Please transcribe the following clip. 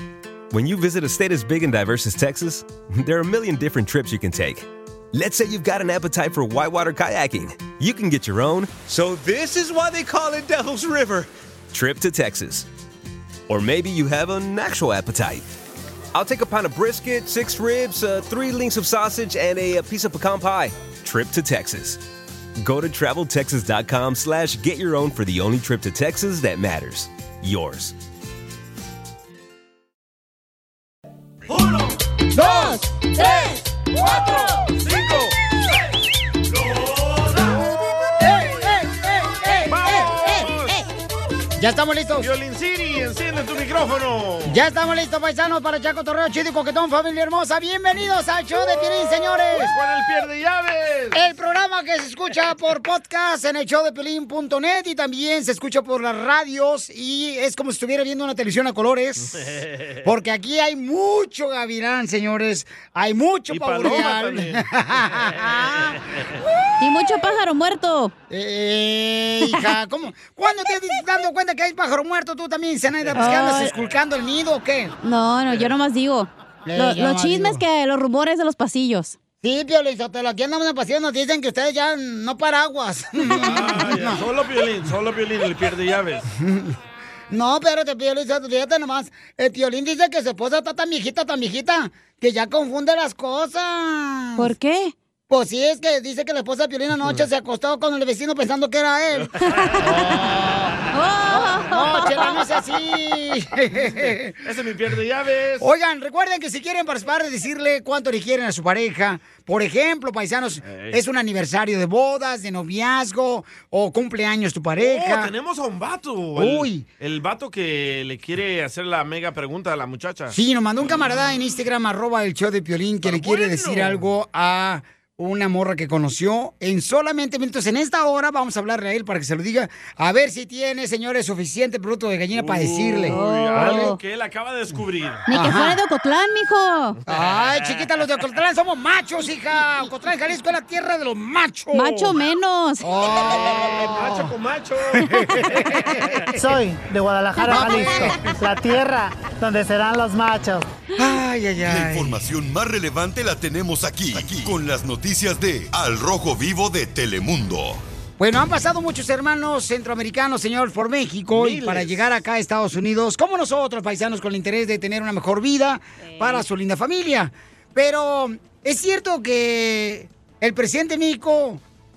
When you visit a state as big and diverse as Texas, there are a million different trips you can take. Let's say you've got an appetite for whitewater kayaking. You can get your own So this is why they call it Devil's River. trip to Texas. Or maybe you have an actual appetite. I'll take a pound of brisket, six ribs, uh, three links of sausage, and a, a piece of pecan pie. Trip to Texas. Go to traveltexas.com slash get your own for the only trip to Texas that matters. Yours. Uno, dos, tres, cuatro, cinco, seis. ¡Vamos! Ya estamos listos. Violin City, enciende tu micrófono. Ya estamos listos, paisanos, para Chaco Torreo Chido y Coquetón, familia hermosa. Bienvenidos al show de Piolín, señores. Pues Con el pierde llaves. El programa que se escucha por podcast en el show de Piolín.net y también se escucha por las radios y es como si estuviera viendo una televisión a colores. Porque aquí hay mucho gavilán, señores. Hay mucho Y pavo paloma real. también. Y mucho pájaro muerto. Eh, hija, ¿cómo? ¿Cuándo te estás dando cuenta que hay pájaro muerto tú también, Zenaida? Pues, ¿qué andas Ay. esculcando el nido o qué? No, no, yo nomás digo. Lo- Eh, yo los nomás chismes digo. que, los rumores de los pasillos. Sí, Piolizotelo, aquí andamos en pasión, nos dicen que ustedes ya no paraguas. Ah, ya, Solo violín, solo violín, el pierde llaves. Oh, no, pero te Piolizotelo, fíjate nomás, el Piolín dice que su esposa está tan viejita, tan viejita, que ya confunde las cosas. ¿Por qué? Pues sí, es que dice que la esposa de Piolín anoche se acostó con el vecino pensando que era él. Oh. No, chela, no es así. Este, Ese es mi pierde llaves. Oigan, recuerden que si quieren participar, decirle cuánto le quieren a su pareja. Por ejemplo, paisanos, Ey. es un aniversario de bodas, de noviazgo o cumpleaños tu Oh, pareja. tenemos a un vato. Uy. El, el vato que le quiere hacer la mega pregunta a la muchacha. Sí, nos mandó un camarada en Instagram, arroba el show de Piolín, que Pero le quiere bueno. decir algo a una morra que conoció en solamente minutos. En esta hora vamos a hablarle a él para que se lo diga. A ver si tiene, señores, suficiente producto de gallina para decirle. Uy, algo Oh. que él acaba de descubrir. Ni que Ajá. fuera de Ocotlán, mijo. Ay, chiquita, los de Ocotlán somos machos, hija. Ocotlán, Jalisco es la tierra de los machos. Macho menos. Eh, Oh. macho con macho. Soy de Guadalajara, Jalisco, la tierra donde serán los machos. Ay, ay, La ay. información más relevante la tenemos aquí, aquí, con las noticias de Al Rojo Vivo de Telemundo. Bueno, han pasado muchos hermanos centroamericanos, señor, por México y Miles. para llegar acá a Estados Unidos, como nosotros, paisanos, con el interés de tener una mejor vida para su linda familia. Pero es cierto que el presidente de México